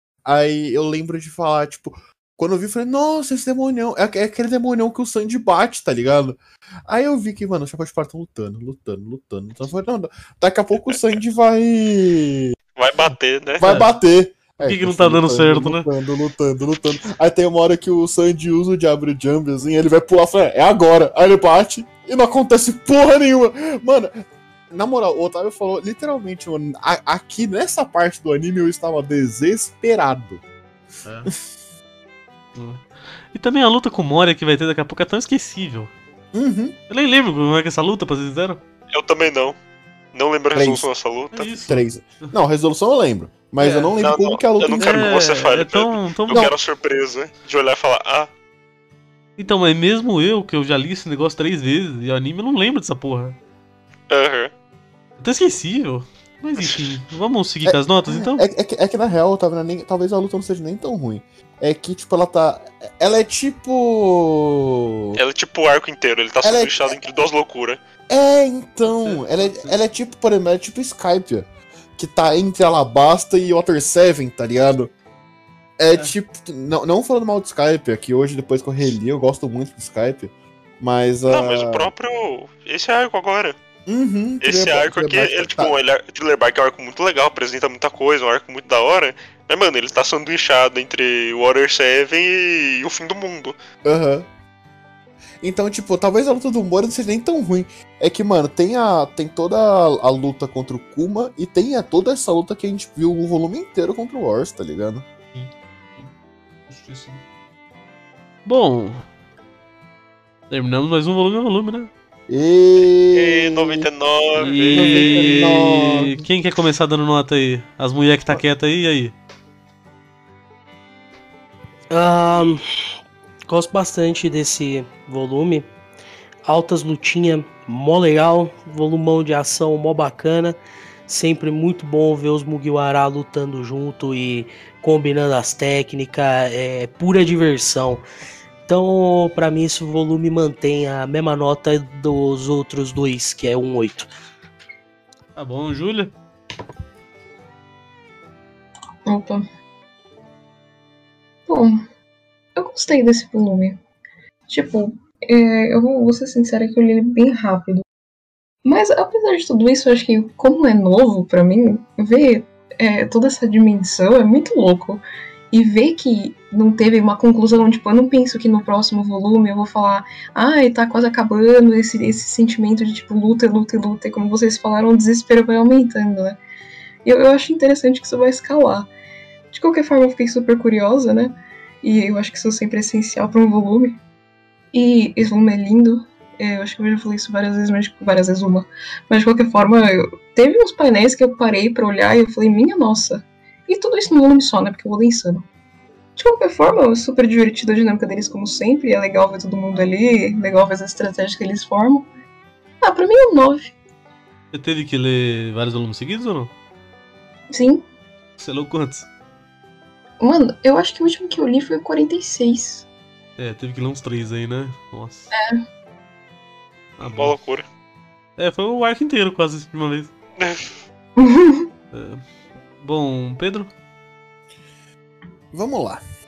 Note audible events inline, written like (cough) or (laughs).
Aí eu lembro de falar, tipo, quando eu vi, eu falei, nossa, esse demonião, é, é aquele demonião que o Sandy bate, tá ligado? Aí eu vi que, mano, os chapéus de palha estão lutando, lutando, lutando. Então eu falei, não, não, daqui a pouco o Sandy vai. Vai bater, né? vai É. bater. Por que que não tá dando certo, né? Lutando, lutando, lutando. Aí tem uma hora que o Sandy usa o Diablo Jump, assim, ele vai pular, fala, é agora. Aí ele bate e não acontece porra nenhuma. Mano, na moral, o Otávio falou, literalmente, mano, a- aqui nessa parte do anime eu estava desesperado. E também a luta com o Moria que vai ter daqui a pouco é tão esquecível. Uhum. Eu nem lembro como é que é essa luta, pra ser sincero. Eu também não. Não lembro a Três. resolução dessa luta. É isso. Três. Não, resolução eu lembro. Mas É. eu não lembro Não, como não, que a luta eu não em quero que você fale, é tão, tão Eu quero a surpresa de olhar e falar, ah, Então, mas mesmo eu, que eu já li esse negócio três vezes, e o anime eu não lembro dessa porra. aham. Eu tô esquecível. Mas (laughs) enfim, vamos seguir com as notas então? É, é que, é que na real, tá vendo? Nem, talvez a luta não seja nem tão ruim. É que, tipo, ela tá. Ela é tipo. Ela é tipo o arco inteiro, ele tá Ela é- sanduichado entre duas loucuras. É, então. Ela é, ela é tipo, por exemplo, ela é tipo Skype, que tá entre Alabasta e Water Seven, tá ligado? É, tipo. Não, não falando mal de Skype, é que hoje, depois que eu reli, eu gosto muito de Skype. Mas. Não, ah, mas o próprio. Esse arco agora. uhum, Esse Thriller- arco aqui, Thriller Bark ele, tá- tipo, ele, Thriller Bark é um arco muito legal, apresenta muita coisa, um arco muito da hora. Mas, mano, ele tá sanduichado entre Water Seven e o fim do mundo. Aham. Então, tipo, talvez a luta do Moro não seja nem tão ruim. É que, mano, tem, a, tem toda a, a luta contra o Kuma e tem a, toda essa luta que a gente viu o volume inteiro contra o Ors, tá ligado? Bom. Terminamos mais um volume a volume, né? E... E 99. E... Quem quer começar dando nota aí? As mulheres que tá quieta aí, e aí? Ahn, gosto bastante desse volume. Altas lutinhas, mó legal. Volumão de ação, mó bacana. Sempre muito bom ver os Mugiwara lutando junto e combinando as técnicas. É pura diversão. Então, pra mim, esse volume mantém a mesma nota dos outros dois, que é um 8. Tá bom, Júlia? Opa. Ah, tá. Bom, eu gostei desse volume. Tipo, é, eu vou, vou ser sincera que eu li ele bem rápido. Mas apesar de tudo isso, eu acho que como é novo pra mim, ver é, toda essa dimensão é muito louco. E ver que não teve uma conclusão, tipo, eu não penso que no próximo volume eu vou falar, ai, tá quase acabando esse, esse sentimento de tipo luta, luta, luta, e como vocês falaram, o desespero vai aumentando, né? E eu, eu acho interessante que isso vai escalar. De qualquer forma, eu fiquei super curiosa, né? E eu acho que isso é sempre essencial para um volume. E esse volume é lindo. É, Eu acho que eu já falei isso várias vezes, mas várias vezes uma. Mas de qualquer forma, eu- teve uns painéis que eu parei para olhar e eu falei, minha nossa. E tudo isso num volume só, né? Porque o volume é insano. De qualquer forma, é super divertido a dinâmica deles, como sempre. É legal ver todo mundo ali, legal ver as estratégias que eles formam. Ah, pra mim é um 9. Você teve que ler vários volumes seguidos ou não? Sim. Você leu quantos? Mano, eu acho que o último que eu li foi o 46. É, teve que ler uns três aí, né? Nossa. É. Tá Uma bom. loucura. É, foi o arco inteiro quase de uma vez. É. Bom, Pedro? Vamos lá.